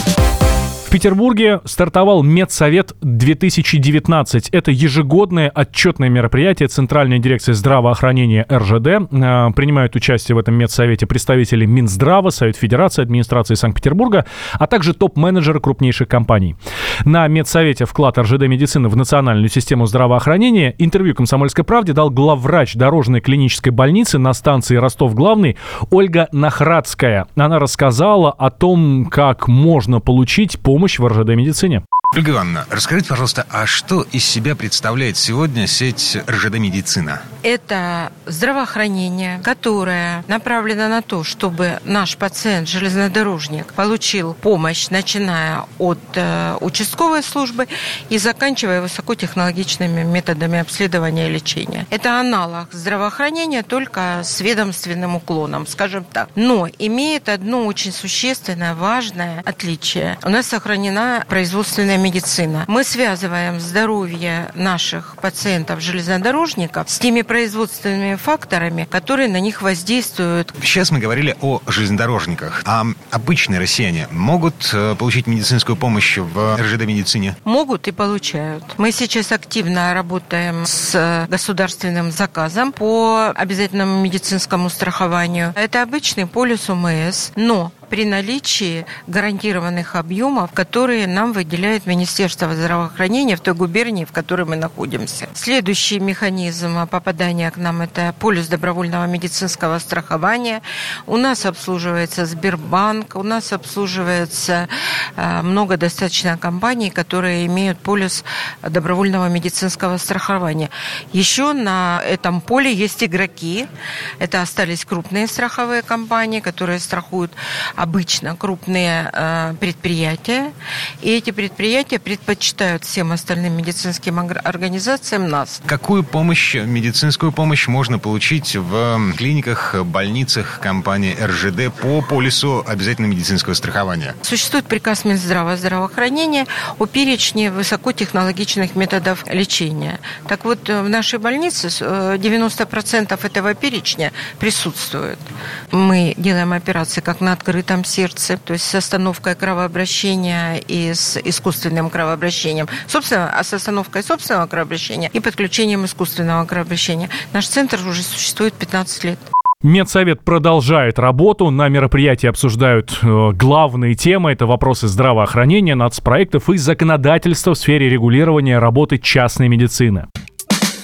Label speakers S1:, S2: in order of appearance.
S1: Петербурге стартовал Медсовет 2019. Это ежегодное отчетное мероприятие Центральной дирекции здравоохранения РЖД. Э, принимают участие в этом Медсовете представители Минздрава, Совет Федерации, администрации Санкт-Петербурга, а также топ-менеджеры крупнейших компаний. На Медсовете вклад РЖД медицины в национальную систему здравоохранения интервью «Комсомольской правде» дал главврач дорожной клинической больницы на станции Ростов-Главный Ольга Нахрадская. Она рассказала о том, как можно получить помощь помощь в РЖД-медицине.
S2: Ольга Ивановна, расскажите, пожалуйста, а что из себя представляет сегодня сеть РЖД «Медицина»?
S3: Это здравоохранение, которое направлено на то, чтобы наш пациент, железнодорожник, получил помощь, начиная от э, участковой службы и заканчивая высокотехнологичными методами обследования и лечения. Это аналог здравоохранения, только с ведомственным уклоном, скажем так. Но имеет одно очень существенное, важное отличие. У нас сохранена производственная медицина. Мы связываем здоровье наших пациентов-железнодорожников с теми производственными факторами, которые на них воздействуют.
S2: Сейчас мы говорили о железнодорожниках. А обычные россияне могут э, получить медицинскую помощь в РЖД-медицине?
S3: Могут и получают. Мы сейчас активно работаем с государственным заказом по обязательному медицинскому страхованию. Это обычный полис УМС, но при наличии гарантированных объемов, которые нам выделяет Министерство здравоохранения в той губернии, в которой мы находимся. Следующий механизм попадания к нам – это полис добровольного медицинского страхования. У нас обслуживается Сбербанк, у нас обслуживается э, много достаточно компаний, которые имеют полис добровольного медицинского страхования. Еще на этом поле есть игроки. Это остались крупные страховые компании, которые страхуют обычно крупные э, предприятия, и эти предприятия предпочитают всем остальным медицинским организациям нас.
S2: Какую помощь, медицинскую помощь можно получить в клиниках, больницах компании РЖД по полису обязательного медицинского страхования?
S3: Существует приказ Минздрава здравоохранения о перечне высокотехнологичных методов лечения. Так вот, в нашей больнице 90% э, этого перечня присутствует. Мы делаем операции как на открытом там сердце, то есть с остановкой кровообращения и с искусственным кровообращением. Собственно, а с остановкой собственного кровообращения и подключением искусственного кровообращения. Наш центр уже существует 15 лет.
S1: Медсовет продолжает работу. На мероприятии обсуждают э, главные темы. Это вопросы здравоохранения, нацпроектов и законодательства в сфере регулирования работы частной медицины.